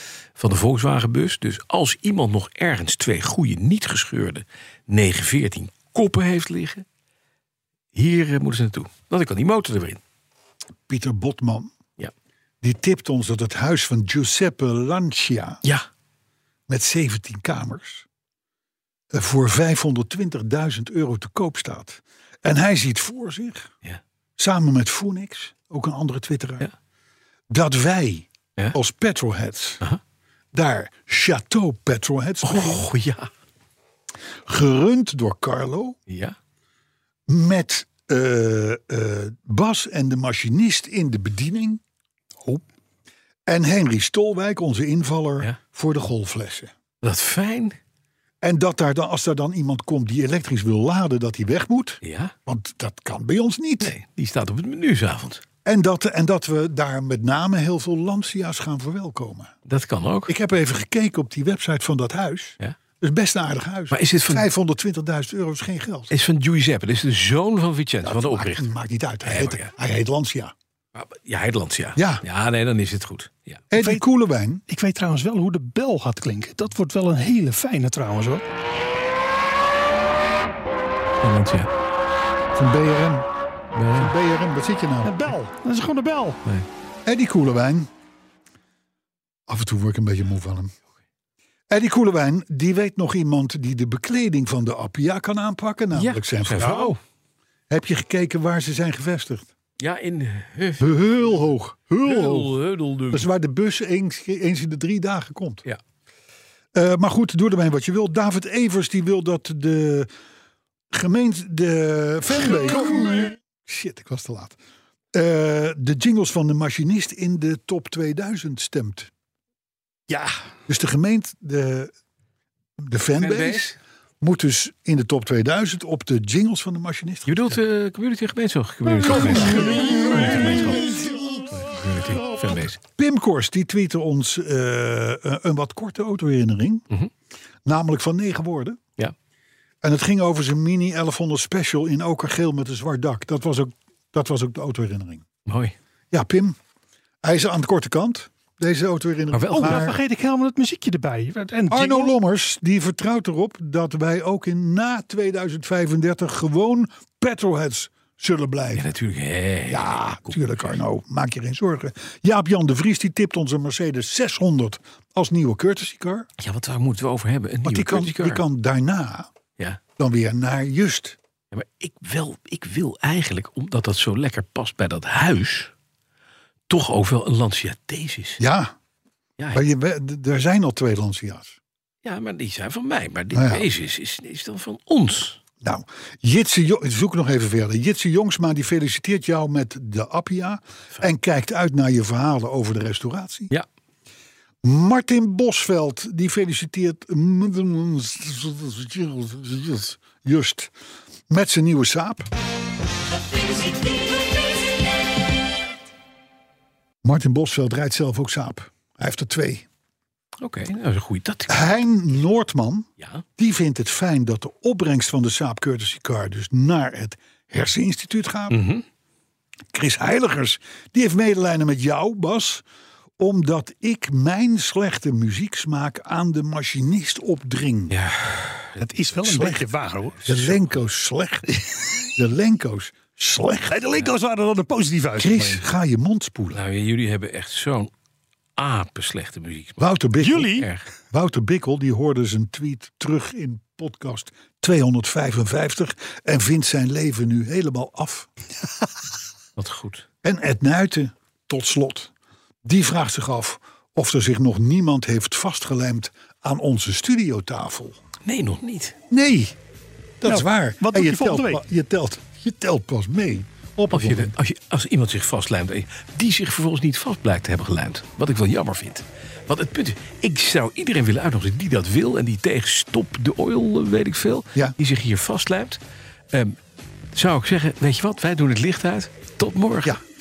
Van de Volkswagenbus. Dus als iemand nog ergens twee goede, niet gescheurde 914 koppen heeft liggen. Hier eh, moeten ze naartoe. Dan kan die motor er weer in. Pieter Botman. Ja. Die tipt ons dat het huis van Giuseppe Lancia Ja. met 17 kamers eh, voor 520.000 euro te koop staat. En hij ziet voor zich, Ja. samen met Phoenix, ook een andere twitteraar, Ja. dat wij Ja. als petrolheads daar Chateau Petrolheads beginnen, Oh ja. gerund door Carlo, Ja. met eh, eh, Bas en de machinist in de bediening. En Henry Stolwijk, onze invaller, Ja. voor de golfflessen. Wat fijn. En dat daar dan, als daar dan iemand komt die elektrisch wil laden, dat hij weg moet. Ja. Want dat kan bij ons niet. Nee, die staat op het menu 's avonds. En, dat, en dat we daar met name heel veel Lancia's gaan verwelkomen. Dat kan ook. Ik heb even gekeken op die website van dat huis. Ja. Dat is best een aardig huis. Maar is dit van- 520.000 euro is geen geld. Is van Giuseppe. Dat is de zoon van Vicente, van de oprichter. Maakt, maakt niet uit. Hij, Nee, heet, maar ja. hij heet Lancia. Ah, Ja, Heidlands, ja. Ja. Ja, nee, dan is het goed. Ja. Eddie Koelewijn. Ik weet trouwens wel hoe de bel gaat klinken. Dat wordt wel een hele fijne trouwens hoor. Heidlands, ja. Van BRM. Van BRM, wat zit je nou? Een bel. Dat is gewoon een bel. Eddie Koelewijn. Af en toe word ik een beetje moe van hem. Eddie Koelewijn, die weet nog iemand die de bekleding van de Appia kan aanpakken. Namelijk zijn vrouw. Heb je gekeken waar ze zijn gevestigd? Ja, in Huf- Heel hoog. Heel hoog. Heul- Heudeldum. Dat is Dus waar de bus eens, eens in de drie dagen komt. Ja. Eh, maar goed, doe ermee wat je wil. David Evers die wil dat de gemeente, de fanbase... Shit, ik was te laat. Eh, de jingles van de machinist in de top 2000 stemt. Ja. Dus de gemeente, de, de fanbase, Fanbase. moet dus in de top 2000 op de jingles van de machinist. Je bedoelt eh, community en gemeenschap. Community en gemeenschap. Community en gemeenschap. Community, fanbase. Pimkorst die tweette ons eh, een, een wat korte autoherinnering. Namelijk van negen woorden. Mhm. Ja. En het ging over zijn Mini 1100 Special in okergeel met een zwart dak. Dat was ook, dat was ook de autoherinnering. Mooi. Ja, Pim. Hij is aan de korte kant, deze autoherinnering. Maar wel Oh, daar vergeet ik helemaal het muziekje erbij. En Arno jingle. Lommers die vertrouwt erop dat wij ook in na 2035 gewoon petrolheads zullen blijven. Ja, natuurlijk. Hey. Ja, tuurlijk Arno. Maak je geen zorgen. Jaap-Jan de Vries die tipt onze Mercedes 600 als nieuwe courtesy car. Ja, want daar moeten we over hebben. Een Want die nieuwe kan, cursus die kan daarna Ja. dan weer naar Just. Ja, maar ik, wel, ik wil eigenlijk, omdat dat zo lekker past bij dat huis, toch ook wel een Lancia Thesis. Ja, Ja, maar je, we- d- er zijn al twee Lancia's. Ja, maar die zijn van mij. Maar dit, Nou ja. deze is, is, is dan van ons. Nou, Jitse, Jo- ik zoek nog even verder. Jitse Jongsma die feliciteert jou met de Appia. En kijkt uit naar je verhalen over de restauratie. Ja. Martin Bosveld die feliciteert Just met zijn nieuwe saap. Martin Bosveld rijdt zelf ook saap. Hij heeft er twee. Oké, nou, dat is een goeie. Dat, Hein Noordman, Ja. die vindt het fijn dat de opbrengst van de Saab Courtesy Car dus naar het herseninstituut gaat. Mhm. Chris Heiligers, die heeft medelijden met jou, Bas, omdat ik mijn slechte muzieksmaak aan de machinist opdring. Ja, dat is wel een beetje waar hoor. De Lenko's slecht. De Lenko's slecht. Nee, de Lincolns waren dan een positieve uitzending. Chris, ga je mond spoelen. nou, jullie hebben echt zo'n apenslechte muziek. Wouter Bikkel, Jullie? Erg. Wouter Bikkel die hoorde zijn tweet terug in podcast 255 en vindt zijn leven nu helemaal af. Wat goed. En Ed Nuiten, tot slot, die vraagt zich af of er zich nog niemand heeft vastgelijmd aan onze studiotafel. Nee, nog niet. Nee, dat Nou, is waar. wat En doe je volgende telt week? pa- Je telt, je telt pas mee. Op Als, je, het de- moment. als, je, als iemand zich vastlijmt, eh, die zich vervolgens niet vast blijkt te hebben gelijmd. Wat ik wel jammer vind. Want het punt is, ik zou iedereen willen uitnodigen die dat wil en die tegen stop de oil, eh, weet ik veel, Ja. die zich hier vastlijmt. Ehm, zou ik zeggen, weet je wat, wij doen het licht uit. Tot morgen. Ja.